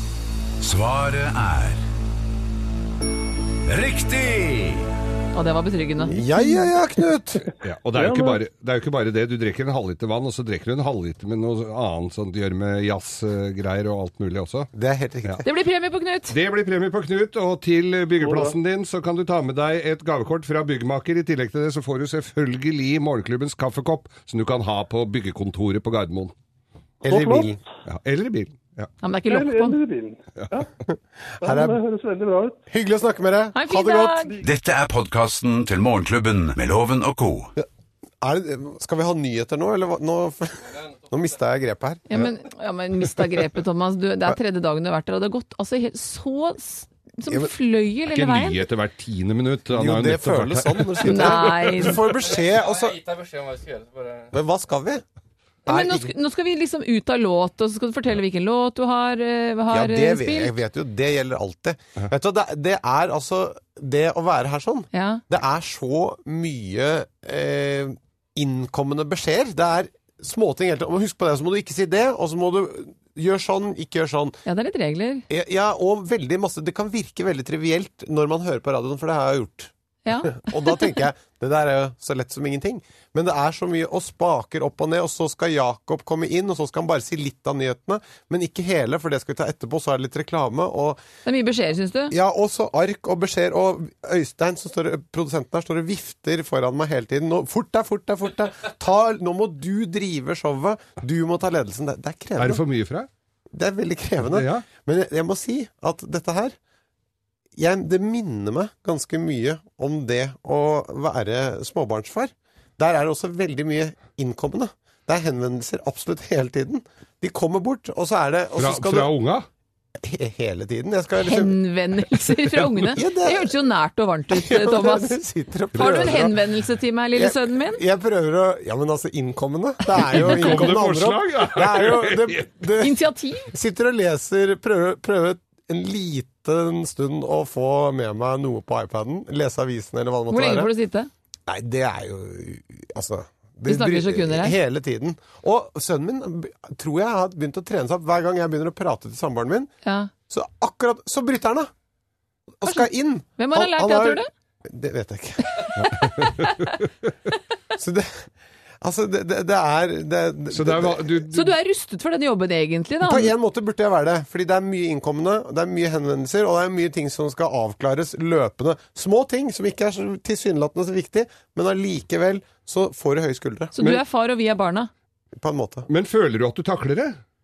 Svaret er Riktig! Og det var betryggende. ja, ja, ja, Knut! Ja, og det er, jo ikke bare, det er jo ikke bare det. Du drikker en halvliter vann, og så drikker du en halvliter med noe annet sånt du gjør med jazzgreier og alt mulig også. Det er helt riktig. Det blir premie på Knut! Det blir premie på Knut, og til byggeplassen din så kan du ta med deg et gavekort fra byggmaker. I tillegg til det så får du selvfølgelig morgenklubbens kaffekopp, som du kan ha på byggekontoret på Gardermoen. Eller i bilen. Ja, eller i bilen. Ja. Ja, men det er ikke lokk Eller, på den. eller i bilen. Ja. Ja, Her er- men det høres veldig bra ut. Hyggelig å snakke med deg. Ha en Ha fin det godt. dag! Dette er podkasten til Morgenklubben med Loven og co. Er det, skal vi ha nyheter nå, eller hva? Nå, nå mista jeg grepet her. Ja, men, ja, men mista grepet, Thomas. Du, det er tredje dagen du har vært der, og det har gått altså, helt så s- som Ja, men- fløyel hele Ikke veien. nyheter hvert tiende minutt. Han Jo, har det nettopp vært føles her. sånn når du sitter Nei. Du får beskjed, og Jeg har så gitt deg beskjed om hva vi skal gjøre. Så bare... Men Hva skal vi? Ja, Men Nei, nå, skal, nå skal vi liksom ut av låt, og så skal du fortelle hvilken låt du har, eh, Ja, har det eh, vet, jeg spilt. vet jo. Det gjelder alltid. Vet du, hva, det, det er altså Det å være her sånn Ja. Det er så mye eh, innkommende beskjeder. Det er småting hele tiden. Og Husk på det, så må du ikke si det, og så må du gjøre sånn, ikke gjøre sånn. ja, det er litt regler. Ja, Ja, og veldig masse Det kan virke veldig trivielt når man hører på radioen, for det har jeg gjort. Ja. Og da tenker jeg det der er jo så lett som ingenting. Men det er så mye og spaker opp og ned, og så skal Jakob komme inn, og så skal han bare si litt av nyhetene, men ikke hele, for det skal vi ta etterpå. Så er det litt reklame, og Det er mye beskjeder, syns du? ja, og så ark og beskjeder, og Øystein, som står, produsenten her, står og vifter foran meg hele tiden. Nå, fort deg, fort deg, fort deg! Ta, nå må du drive showet! Du må ta ledelsen. Det, det er Er krevende. det for mye for deg? Det er veldig krevende. Ja. Men jeg, jeg må si at dette her jeg, Det minner meg ganske mye om det å være småbarnsfar. Der er det også veldig mye innkommende. Det er henvendelser absolutt hele tiden. De kommer bort, og så er det og Fra, så skal fra unga? du, he, Hele tiden. Jeg skal liksom Henvendelser fra ungene. Ja, det- Det hørtes jo nært og varmt ut, eh, Thomas. Du sitter og Har du en prøver å- henvendelse til meg, lille Jeg- sønnen min? Jeg prøver å Ja, men altså, innkommende. Det er jo innkommende forslag, ja. andre. Det er jo det, det, Initiativ? Sitter og leser, prøver, prøver en liten stund å få med meg noe på iPaden. Lese avisen eller hva det Hvor måtte lenge får være. du sitte? Nei, det er jo Altså Vi det snakker bry- sekunder her. Hele tiden. Og sønnen min b- tror jeg har begynt å trene seg opp. Hver gang jeg begynner å prate til samboeren min, Ja. så akkurat Så bryter han av! Og skal inn. Hvem har Han- lært han det, har- tror du? Det vet jeg ikke. så det Altså, det, det, det er det, det, Så det er, hva- du, Så du er rustet for denne jobben, egentlig? da? På en måte burde jeg være det, fordi det er mye innkommende, det er mye henvendelser, og det er mye ting som skal avklares løpende. Små ting som ikke er så tilsynelatende så viktig, men allikevel så får du høye skuldre. Så du er far, og vi er barna? På en måte. Men føler du at du takler det?